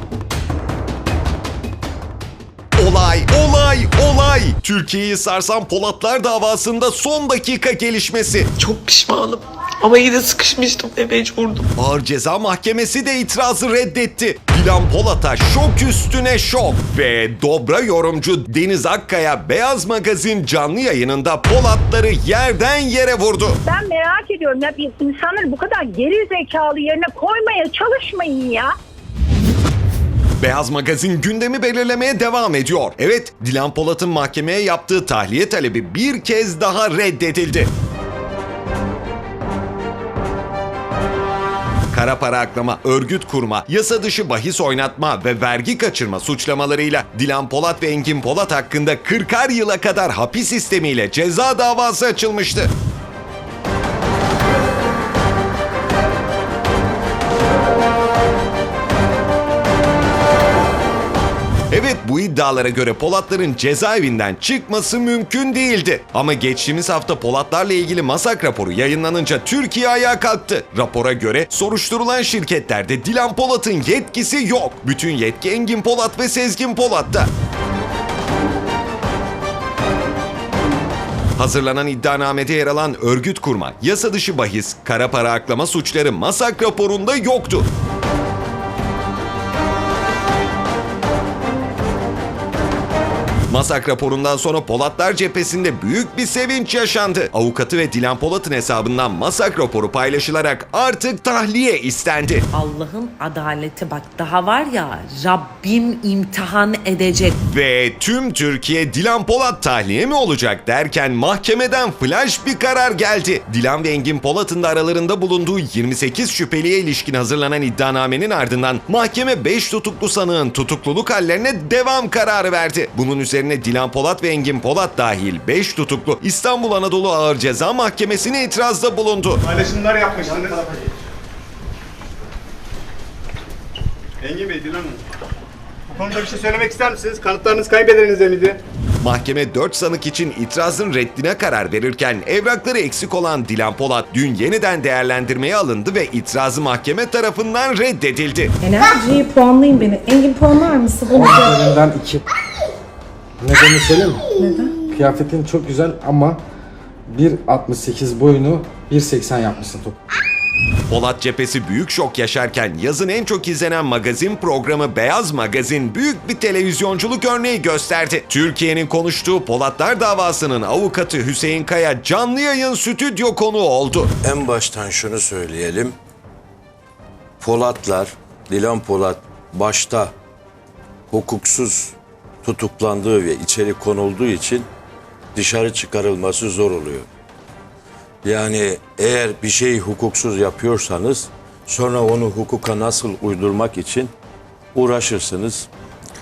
Olay, olay, olay. Türkiye'yi sarsan Polatlar davasında son dakika gelişmesi. Çok pişmanım. Ama yine sıkışmıştım ve mecburdum. Ağır Ceza Mahkemesi de itirazı reddetti. Dilan Polat'a şok üstüne şok. Ve dobra yorumcu Deniz Akkaya Beyaz Magazin canlı yayınında Polatları yerden yere vurdu. Ben merak ediyorum ya bir insanları bu kadar geri zekalı yerine koymaya çalışmayın ya. Beyaz Magazin gündemi belirlemeye devam ediyor. Evet, Dilan Polat'ın mahkemeye yaptığı tahliye talebi bir kez daha reddedildi. Kara para aklama, örgüt kurma, yasa dışı bahis oynatma ve vergi kaçırma suçlamalarıyla Dilan Polat ve Engin Polat hakkında 40'ar yıla kadar hapis sistemiyle ceza davası açılmıştı. Bu iddialara göre Polatların cezaevinden çıkması mümkün değildi. Ama geçtiğimiz hafta Polatlarla ilgili masak raporu yayınlanınca Türkiye ayağa kalktı. Rapora göre soruşturulan şirketlerde Dilan Polat'ın yetkisi yok. Bütün yetki Engin Polat ve Sezgin Polat'ta. Hazırlanan iddianamede yer alan örgüt kurma, yasa dışı bahis, kara para aklama suçları masak raporunda yoktu. Masak raporundan sonra Polatlar cephesinde büyük bir sevinç yaşandı. Avukatı ve Dilan Polat'ın hesabından masak raporu paylaşılarak artık tahliye istendi. Allah'ın adaleti bak daha var ya Rabbim imtihan edecek. Ve tüm Türkiye Dilan Polat tahliye mi olacak derken mahkemeden flash bir karar geldi. Dilan ve Engin Polat'ın da aralarında bulunduğu 28 şüpheliye ilişkin hazırlanan iddianamenin ardından mahkeme 5 tutuklu sanığın tutukluluk hallerine devam kararı verdi. Bunun üzerine Dilan Polat ve Engin Polat dahil 5 tutuklu İstanbul Anadolu Ağır Ceza Mahkemesi'ne itirazda bulundu. Paylaşımlar yapmıştınız. Engin Bey, Dilan Hanım. Bu konuda bir şey söylemek ister misiniz? Kanıtlarınız kaybederinizde miydi? Mahkeme 4 sanık için itirazın reddine karar verirken evrakları eksik olan Dilan Polat dün yeniden değerlendirmeye alındı ve itirazı mahkeme tarafından reddedildi. Enerjiyi puanlayın beni. Engin puanlar mısın? Onu da- Üzerinden iki. Nedeni söyleyeyim mi? Neden? Kıyafetin çok güzel ama 1.68 boyunu 1.80 yapmışsın top. Polat cephesi büyük şok yaşarken yazın en çok izlenen magazin programı Beyaz Magazin büyük bir televizyonculuk örneği gösterdi. Türkiye'nin konuştuğu Polatlar davasının avukatı Hüseyin Kaya canlı yayın stüdyo konuğu oldu. En baştan şunu söyleyelim. Polatlar, Dilan Polat başta hukuksuz tutuklandığı ve içeri konulduğu için dışarı çıkarılması zor oluyor. Yani eğer bir şeyi hukuksuz yapıyorsanız sonra onu hukuka nasıl uydurmak için uğraşırsınız.